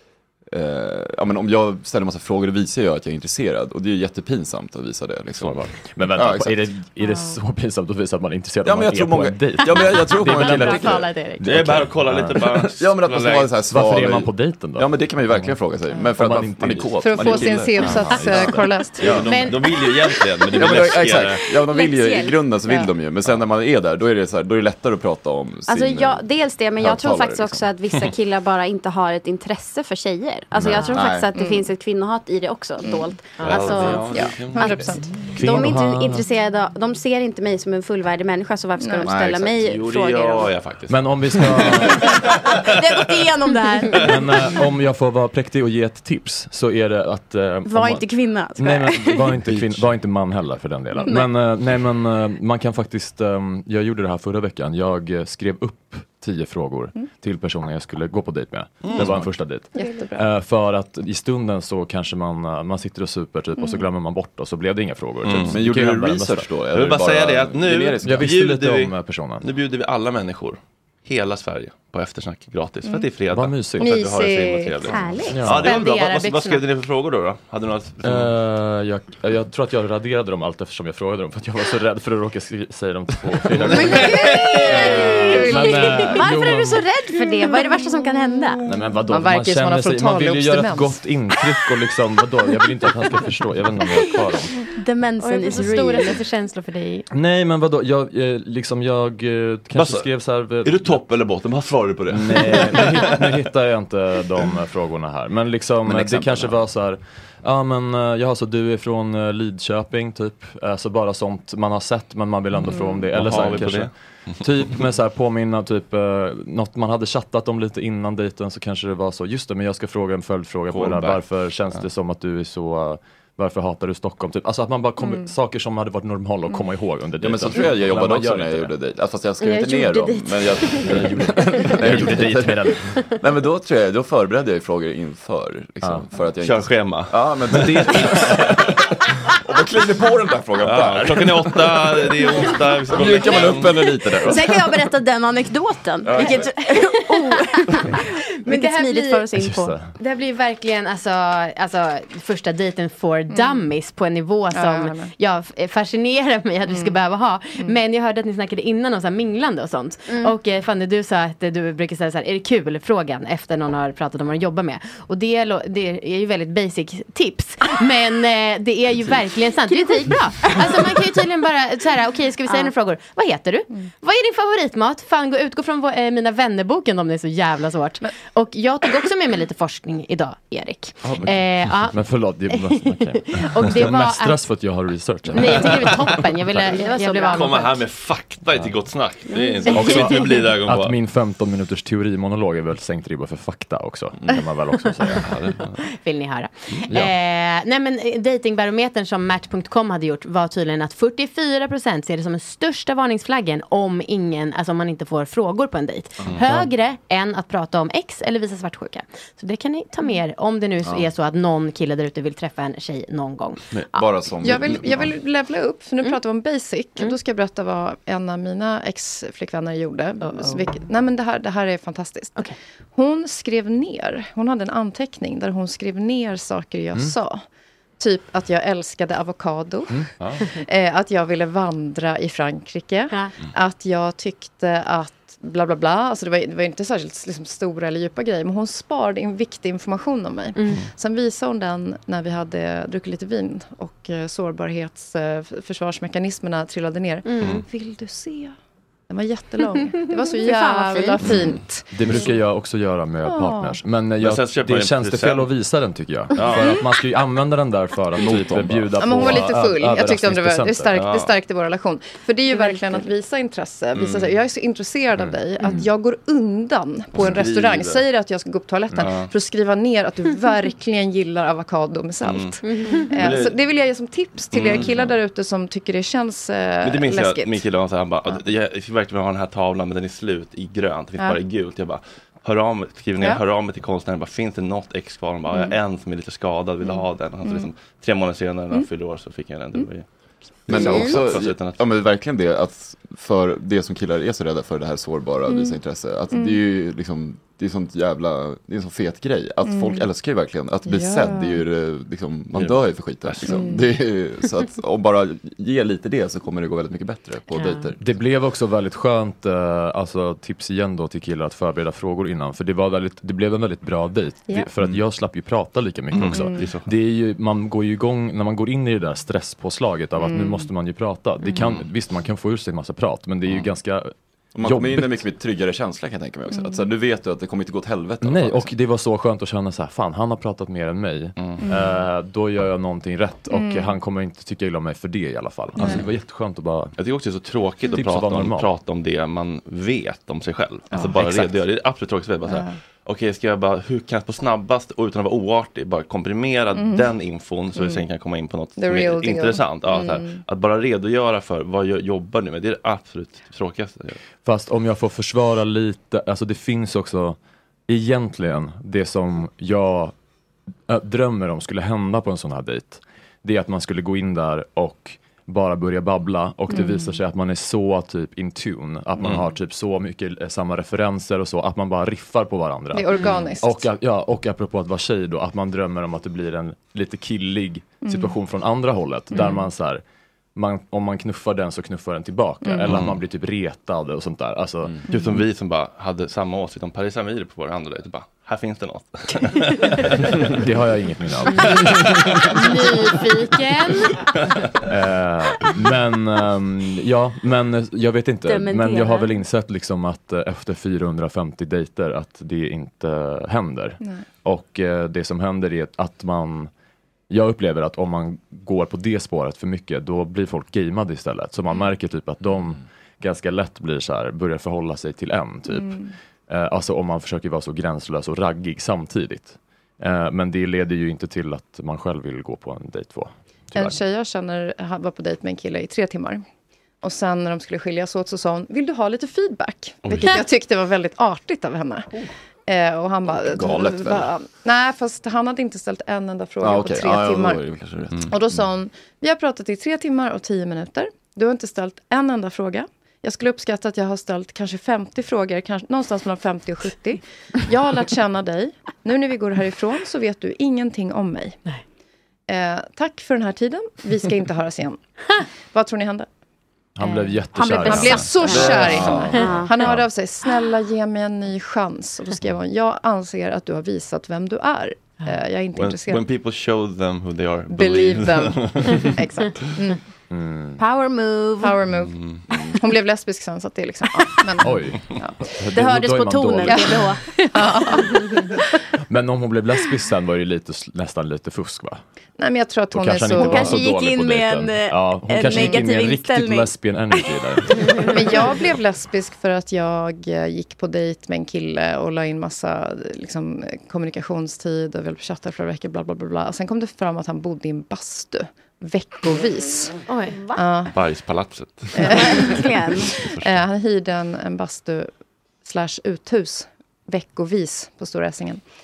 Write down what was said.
eh, ja men om jag ställer massa frågor då visar jag att jag är intresserad och det är ju jättepinsamt att visa det. Liksom. Men vänta, alltså, exakt. är, det, är det så pinsamt att visa att man är intresserad Ja, om men man jag är tror på många- en dejt? Ja, men jag- jag tror Det är många väl en- killar Bra tycker det. talat, Erik. Det är bara att kolla lite bara. Ja, men att man ska vara så här sval Varför är och- man på dejten då? Ja men det kan man ju verkligen fråga sig, men för Om att man man, inte man är är- kåt. För att man är få sin kille. C-uppsats, Ja, eh, just det. korreläst. Ja, Men- De vill ju egentligen, men det Ja, blir men, läskigare. exakt, ja de vill ju, i Läxhjälp. grunden så vill Ja. de ju, men sen när man är där då är det, så här, då är det lättare att prata om Alltså sin... jag, dels det, men jag tror högtalare, faktiskt liksom. också att vissa killar bara inte har ett intresse för tjejer. Alltså Nej. jag tror Nej. faktiskt att det Mm. finns ett kvinnohat i det också, Mm. dolt. Ja, Alltså, ja, det ja. kan Att man- 100%. De är Kvinnohat. inte intresserade, av- de ser inte mig som en fullvärdig människa, så varför ska de ställa mig frågor? om- Men om vi ska... Vi har gått igenom det här. Men eh, om jag får vara präktig och ge ett tips så är det att... eh, om Var man- inte kvinna. ska jag. Nej, men alltså, var inte, kvin- var inte man heller för den delen. Nej. Men, eh, nej, men eh, man kan faktiskt, eh, jag gjorde det här förra veckan, jag eh, skrev upp tio frågor Mm. till personer jag skulle gå på dejt med. Mm. Det var en första dejt. Jättebra. Eh, för att i stunden så kanske man, eh, man sitter och super typ, och så Mm. glömmer man bort och så blev det inga frågor. Mm. Typ. Men Det gjorde kan du hända den research bästa. då, eller Jag vill bara bara säga det att nu generiskt? jag visste lite bjuder vi- om eh, personen. Nu bjuder vi alla människor, hela Sverige, på eftersnack gratis för att det är fredag. Vad mysigt. Och för att vi har det så himla Mysigt. trevligt. Härligt. Ja, det var bra. Spendera Vad, vad, vad skrev byxorna. ni för frågor då? då? Hade ni något? Eh, jag, jag tror att jag raderade dem allt eftersom jag frågade dem för att jag var så rädd för att råka skri- säga dem två fyra gånger. Eh, men, eh, jo, Varför är du men- så rädd för det? Vad är det värsta som kan hända? Nej men vadå, Man man, verkar ju som man känner har sig, man vill ju göra ett frontalobsdemens. gott intryck och liksom vadå, jag vill inte att han ska förstå, jag vet inte om jag har kvar dem. Alltså, Och jag Demensen får is så stora real. känslor för dig. Nej men vadå, jag, eh, liksom jag eh, kanske Basse, skrev så här. Är du topp eller botten? Vad svarar du på det? Nej, nu, hit- nu hittar jag inte de eh, frågorna här. Men liksom, Men eh, det exempel, kanske var så här. Ja men eh, jaha så du är från eh, Lidköping typ. Eh, Så bara sånt man har sett men man vill ändå Mm. fråga om det. Vad Eller så har vi här, på kanske, typ med så här påminna typ eh, något man hade chattat om lite innan dejten så kanske det var så. Just det men jag ska fråga en följdfråga på det där. Callback. Varför känns det som att du är så eh, varför hatar du Stockholm? Typ. Alltså att man bara kommer, Mm. saker som hade varit normala att komma ihåg under dejten. Ja men så tror jag jag Men jobbade man också gör när inte jag det. gjorde dejt. Alltså fast jag skrev Jag inte ner gjorde dem. dejt. Men jag, Jag gjorde- jag gjorde dejt med den. Nej men då tror jag, då förberedde jag ju frågor inför. Liksom, för att jag inte... Körschema. Ja men det är ett tips. Och man kliver på den där frågan Ja, där. klockan är åtta, det är onsdag. vi ska gå och Mjukar man lägga upp eller lite där. Sen kan jag berätta den anekdoten. Ja. Vilket, oh, Men det vilket här smidigt blir- för oss in Just på. det. Det här blir ju verkligen alltså, alltså första dejten for dummies på en nivå Ja, jag som håller. Mm. jag Mm. f- fascinerar mig att vi ska behöva ha. Men jag hörde att ni snackade innan om så här minglande och sånt. Och eh, Fanny, du sa att eh, du brukar säga så här, är det kul-frågan efter någon har pratat om vad de jobbar med. Och det, lå- det är ju väldigt basic tips. Men eh, det är ju verkligen sant. Det är typ bra. Alltså man kan ju tydligen bara så här, okej ska vi säga några frågor. Vad heter du? Mm. Vad är din favoritmat? Fan, gå, utgå från vår- eh, mina vännerboken om det är så jävla svårt. Och jag tog också med mig lite forskning idag, Erik. Ja, men- Eh, ja. Men förlåt, det var, okay. Och Jag det ska var mästras att- för att jag har researchat. Nej, jag tycker det var toppen. Jag ville, Tack. jag, jag blev av Komma med här med fakta i Till Gott Snack. Det är inte Också det inte blida ögon att på. min 15 minuters teorimonolog är väl sänkt ribba för fakta också. Mm. Kan man väl också säga. vill ni höra. Ja. Eh, nej men eh, datingbarometern som Match.com hade gjort var tydligen att 44% ser det som den största varningsflaggen om ingen, alltså om man inte får frågor på en dejt. Mm. Högre än att prata om ex eller visa svartsjuka. Så det kan ni ta med er om det nu Ja. är så att någon kille där ute vill träffa en tjej någon gång. Bara som... Jag vill, jag vill levla upp, för nu pratar vi om basic. Då ska jag berätta vad en av mina ex-flickvänner gjorde. Så vilket- nej men det här, det här är fantastiskt. Hon skrev ner, hon hade en anteckning där hon skrev ner saker jag Mm. sa. Typ att jag älskade avokado. Ja. Eh, att jag ville vandra i Frankrike. Att jag tyckte att bla bla bla. Alltså det, var, det var inte särskilt liksom, stora eller djupa grejer. Men hon sparade in viktig information om mig. Mm. Sen visade hon den när vi hade druckit lite vin. Och eh, sårbarhetsförsvarsmekanismerna eh, trillade ner. Mm. Vill du se? Den var jättelång. Det var så Fy fan, vad jävla fint. fint. Det brukar jag också göra med Ja. partners. Men, eh, Men jag, sen köper man det en känns det fel present. att visa den tycker jag. Ja. För att man ska ju använda den där för att typ bjuda Ja, på men hon var lite full. ö- Jag tyckte om det, var, det, överraskningspresenter. stärk, det stärkte vår relation. För det är ju verkligen att visa intresse. Visa Mm. så här, jag är så intresserad Mm. av dig Mm. att jag går undan på en Skriver. restaurang. Säger att jag ska gå upp på toaletten Ja. för att skriva ner att du verkligen gillar avokado med salt. Eh, Mm. Men det- Så det vill jag ge som tips till er Mm. killar där ute som tycker det känns eh, Men det minns läskigt. jag, min kille var så här, han bara, "Ja, jag fick verkligen ha den här tavlan men den är slut i grönt, det finns Ja. bara i gult. Jag bara, hör av mig, skriver ner, Ja. hör av mig till konstnären, bara, finns det något ex kvar? Han bara, Mm. jag har en som är lite skadad, vill du ha den? Och Han, så Mm. liksom, tre månader senare när han Mm. fyllde år så fick jag den. Det var ju, Men Så- också, fast utan att, ja men verkligen det att för det som killar är så rädda för det här sårbara, Mm. visa intresse. Att Mm. det är ju liksom, det är sånt jävla, det är en sån fet grej. Att Mm. folk älskar ju verkligen, att bli Ja. sedd är ju det, liksom, man Ja. dör ju för skiten. Liksom. Mm. Det är, ju- så att om bara ge lite det så kommer det gå väldigt mycket bättre på dejter. Det blev också väldigt skönt, eh, alltså tips igen då till killar att förbereda frågor innan. För det, var väldigt, det blev en väldigt bra dejt. Ja. Det- För att jag slapp ju prata lika mycket Mm. också. Mm. Det är så Det är ju, man går ju igång, när man går in i det där stresspåslaget av att Mm. nu måste man ju prata. Det kan, Visst, man kan få ur sig massa prat, men det är ju ganska Och man kommer in jobbigt. med mycket mer tryggare känsla kan jag tänka mig också. Att så här, nu vet du att det kommer inte gå åt helvete. Nej, och det var så skönt att känna så här, fan han har pratat mer än mig. Mm. Eh, då gör jag någonting rätt och Mm. han kommer inte tycka illa om mig för det i alla fall. Alltså, Mm. Nej. det var jätteskönt att bara... jag tycker också det är så tråkigt att Tips att prata vara om, normal. prata om det man vet om sig själv. Alltså Ja, bara exakt. redogöra, det är det absolut tråkigaste. jag vet, Bara så här, Ja. Okej, ska jag bara, hur kan jag på snabbast och utan att vara oartig bara komprimera Mm. den infon så vi Mm. sen kan komma in på något The som real är deal. intressant. Ja, så här, Mm. att bara redogöra för vad jag jobbar nu med, det är det absolut tråkigaste. jag gör. Fast om jag får försvara lite, alltså det finns också egentligen det som jag äh, drömmer om skulle hända på en sån här dejt. Det är att man skulle gå in där och bara börja babbla och det Mm. visar sig att man är så typ in tune, att man Mm. har typ så mycket eh, samma referenser och så, att man bara riffar på varandra. Det är organiskt. Och, a- ja, och apropå att vara tjej då, att man drömmer om att det blir en lite killig situation från andra hållet, där Mm. man så här, man, om man knuffar den så knuffar den tillbaka. Mm. Eller att man blir typ retad och sånt där. Alltså, Typ som vi som bara hade samma åsikt om Paris Amir på vår andra dejt. typ Bara, här finns det något. Det har jag inget minne av. Nyfiken. Eh, men ehm, ja, men eh, jag vet inte. Dementera. Men jag har väl insett liksom att eh, efter 450 dejter att det inte händer. Nej. Och eh, det som händer är att man jag upplever att om man går på det spåret för mycket, då blir folk gameade istället. Så Mm. man märker typ att de ganska lätt blir så här, börjar förhålla sig till en typ. Mm. Eh, Alltså om man försöker vara så gränslös och raggig samtidigt. Eh, Men det leder ju inte till att man själv vill gå på en dejt två. En tjej jag känner ha- var på dejt med en kille i tre timmar. Och sen när de skulle skiljas åt så sa hon, vill du ha lite feedback? Oj. Vilket jag tyckte var väldigt artigt av henne. Eh, och han bara... Oh. Galet väl? bara, Nej, fast han hade inte ställt en enda fråga Ja, på okej. Ah, tre Ja, ja, då timmar. är det väl kanske rätt. Mm. Och då sa hon, vi har pratat i tre timmar och tio minuter. Du har inte ställt en enda fråga. Jag skulle uppskatta att jag har ställt kanske 50 frågor, kanske, någonstans mellan 50 och 70. Jag har lärt känna dig. Nu när vi går härifrån så vet du ingenting om mig. Eh, tack för den här tiden. Vi ska inte höras igen. Vad tror ni hände? Han blev jättekär. Han blev, i henne. så kär i henne. Ja. Han hörde av sig, snälla ge mig en ny chans. Och då skrev hon, jag anser att du har visat vem du är. Eh, jag är inte When, intresserad. when people show them who they are, Believe them. Exakt. Mm. Mm. Power move. Power move. Hon blev lesbisk sen, så att det är liksom... Ja, men, Oj. Det då- hördes då är på man tonen, dålig. det då. Men om hon blev lesbisk sen var det ju lite, sl- nästan lite fusk va? Nej, men jag tror att Då hon är kanske han så... inte var så dålig på dejten. ja, eh, hon kanske gick in med en riktigt lesbian energy där. Men jag blev lesbisk för att jag eh, gick på dejt med en kille och la in massa liksom, eh, kommunikationstid och vi höll på och chattade flera veckor, bla bla bla. bla. Sen kom det fram att han bodde i en bastu veckovis. Oj. Ja. Bergspalatset. Eh, han hyrde en, en bastu slash uthus veckovis på Stora Essingen.